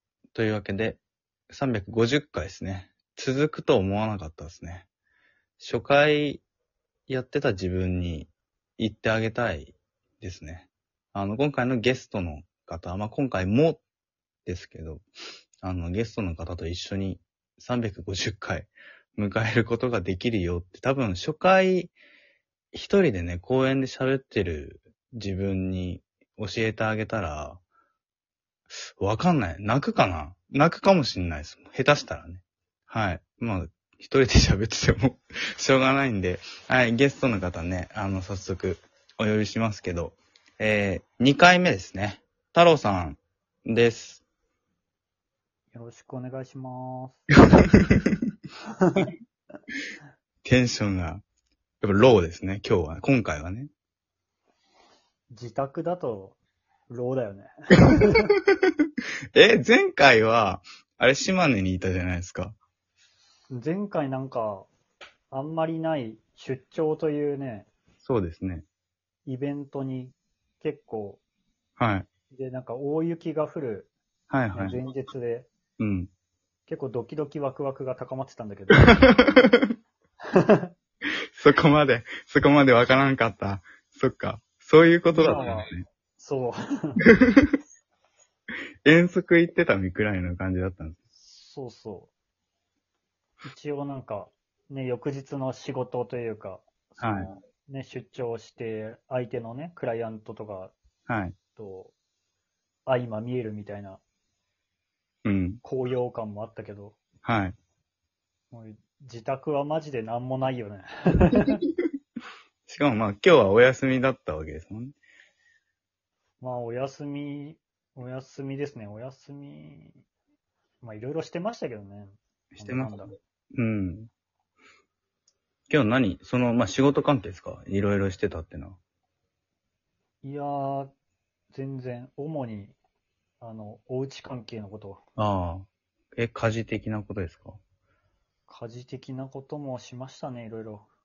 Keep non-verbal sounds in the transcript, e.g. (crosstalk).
というわけで、350回ですね。続くと思わなかったですね。初回やってた自分に言ってあげたいですね。あの、今回のゲストの方、まあ、今回もですけど、あの、ゲストの方と一緒に350回迎えることができるよって、多分初回一人でね、公園で喋ってる自分に教えてあげたら、わかんない。泣くかな泣くかもしんないです。下手したらね。はい。まあ、一人で喋ってても、 (laughs) しょうがないんで、はい、ゲストの方ね、あの、早速、お呼びしますけど、えー、2回目ですね。太郎さんです。よろしくお願いします。テンションが、やっぱローですね、今日は。今回はね。自宅だと、ローだよね。え、前回は、あれ、島根にいたじゃないですか。前回なんか、あんまりない出張というね、そうですね。イベントに結構、はい。で、なんか大雪が降るはいは前い。日で、 (laughs) うん。結構ドキドキワクワクが高まってたん (laughs) だけど、そこまで、そこまでわからんかった。そっか。そういうことだったんだね。そう、遠足行ってたみくらいの感じだったんです。そうそう。一応なんか、ね、翌日の仕事というか、そのはね、出張して、相手のね、クライアントとかはい。と、相ま見えるみたいなうん。高揚感もあったけど、はい。もう自宅はマジで何もないよね。 (laughs) しかもまあ今日はお休みだったわけですもんね。まあ、お休み、お休みですね、お休み。まあ、いろいろしてましたけどね。してますなんだかんだうん。今日何その、まあ仕事関係ですかいろいろしてたってのは。いやー、全然、主に、あの、おうち関係のこと、ああ。え、家事的なことですか家事的なこともしましたね、いろいろ。